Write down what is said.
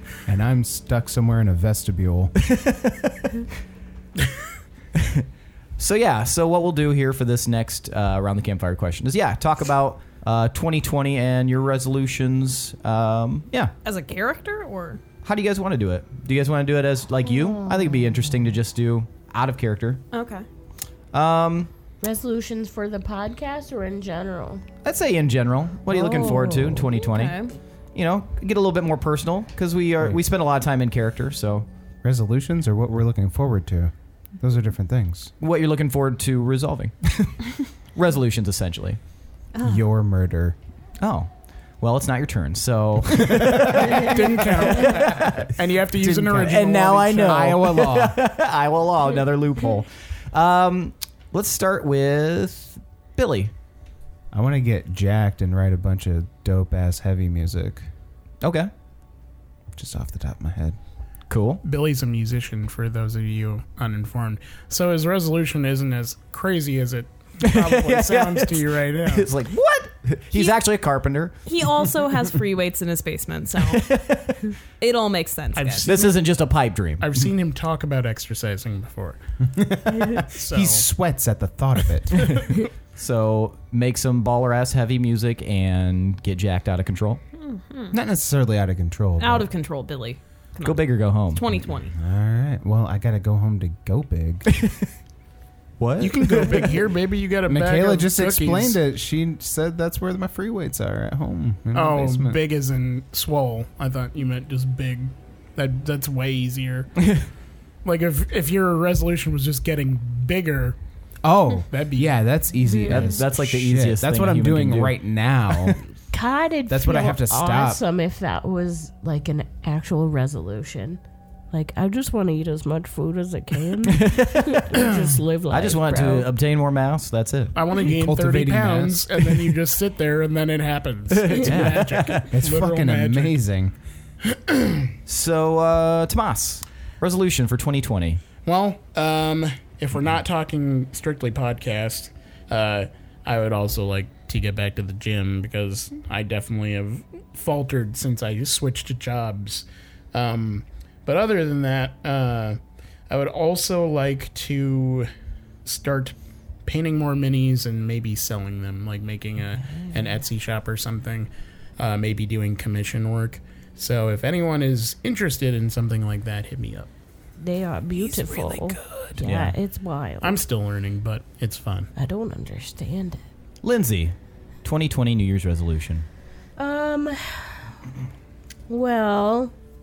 and I'm stuck somewhere in a vestibule. So yeah, so what we'll do here for this next uh, around the campfire question is yeah, talk about uh, 2020 and your resolutions. Um, yeah, As a character, or how do you guys want to do it? Do you guys want to do it as like you? I think it'd be interesting to just do out of character. okay, Um, Resolutions for the podcast or in general? I'd say in general, what are you looking forward to in Oh, 2020? okay. You know, get a little bit more personal because we are we spend a lot of time in character. So Resolutions are what we're looking forward to. Those are different things. what you're looking forward to resolving? resolutions essentially. Ah. Your murder. Oh, well, it's not your turn. So Didn't count. and you have to use an Didn't count. original. And now on I each know. side. Iowa law. Iowa law, another loophole. Um, let's start with Billy. I want to get jacked and write a bunch of dope ass heavy music. Okay, Just off the top of my head. cool. Billy's a musician, for those of you uninformed. So his resolution isn't as crazy as it probably sounds to you right now. It's like what? He's He- actually a carpenter. He also has free weights in his basement, so it all makes sense. I've guys. seen, This isn't just a pipe dream. I've seen him talk about exercising before. so, He sweats at the thought of it. So make some baller ass heavy music and get jacked out of control. Not necessarily out of control. Out but- of control, Billy. Go big or go home. 2020. All right. Well, I got to go home to go big. What? you can go big here, baby. You got a bag Michaela of just cookies. explained it. She said that's where my free weights are at home. in my Oh, basement. big as in swole. I thought you meant just big. That that's way easier. like if if your resolution was just getting bigger, Oh, That'd be- yeah. That's easy. That- as that's like the shit. easiest That's thing what a I'm human doing can do. right now. God, it That's what I have to stop. Awesome if that was like an actual resolution. Like I just want to eat as much food as I can. just live life. I just wanted bro. to obtain more mouse. That's it. I want to gain thirty Cultivating pounds, and then you just sit there, and then it happens. It's magic. It's Literal fucking magic. amazing. So uh, Tomas, resolution for 2020. Well, um, if we're not talking strictly podcast, uh, I would also like to get back to the gym because I definitely have faltered since I switched jobs. Um, but other than that, uh, I would also like to start painting more minis and maybe selling them, like making a an Etsy shop or something. Uh, maybe doing commission work. So if anyone is interested in something like that, hit me up. They are beautiful. Yeah, it's wild. I'm still learning, but it's fun. I don't understand it. Lindsay, 2020 New Year's resolution. Um. Well,